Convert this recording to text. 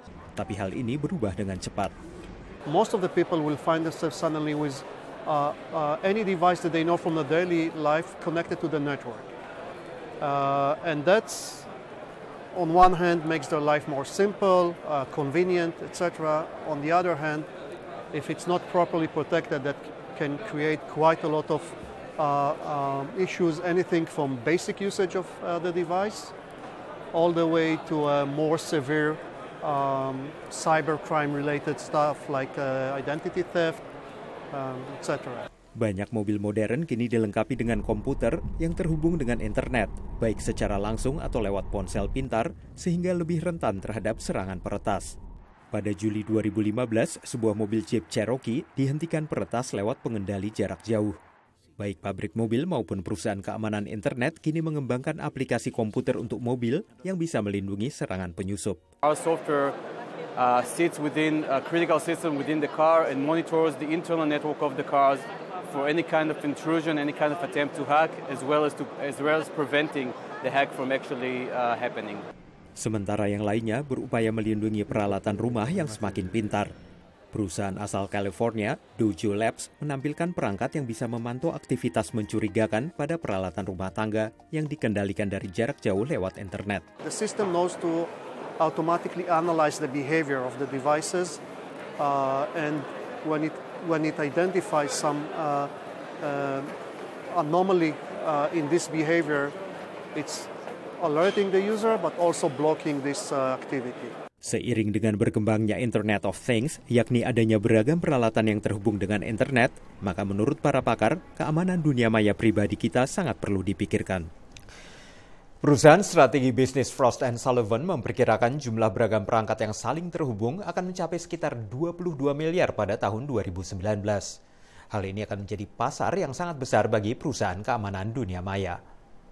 Tapi hal ini berubah dengan cepat. Most of the people will find themselves suddenly with uh, uh, any device that they know from the daily life connected to the network. Uh, and that's on one hand makes their life more simple, uh, convenient, etc. On the other hand, if it's not properly protected, that can create quite a lot of uh, um, issues, anything from basic usage of uh, the device all the way to uh, more severe um, cybercrime related stuff like uh, identity theft, um, etc. Banyak mobil modern kini dilengkapi dengan komputer yang terhubung dengan internet, baik secara langsung atau lewat ponsel pintar, sehingga lebih rentan terhadap serangan peretas. Pada Juli 2015, sebuah mobil Jeep Cherokee dihentikan peretas lewat pengendali jarak jauh. Baik pabrik mobil maupun perusahaan keamanan internet kini mengembangkan aplikasi komputer untuk mobil yang bisa melindungi serangan penyusup. Our software uh, sits within a critical system within the car and monitors the internal network of the cars for any kind of intrusion, any kind of attempt to hack, as well as to as well as preventing the hack from actually uh, happening. Sementara yang lainnya berupaya melindungi peralatan rumah yang semakin pintar. Perusahaan asal California, Dojo Labs, menampilkan perangkat yang bisa memantau aktivitas mencurigakan pada peralatan rumah tangga yang dikendalikan dari jarak jauh lewat internet. The system knows to automatically analyze the behavior of the devices, uh, and when it when it identifies some uh, uh, anomaly uh, in this behavior, it's alerting the user but also blocking this uh, activity. Seiring dengan berkembangnya Internet of Things, yakni adanya beragam peralatan yang terhubung dengan internet, maka menurut para pakar, keamanan dunia maya pribadi kita sangat perlu dipikirkan. Perusahaan strategi bisnis Frost Sullivan memperkirakan jumlah beragam perangkat yang saling terhubung akan mencapai sekitar 22 miliar pada tahun 2019. Hal ini akan menjadi pasar yang sangat besar bagi perusahaan keamanan dunia maya.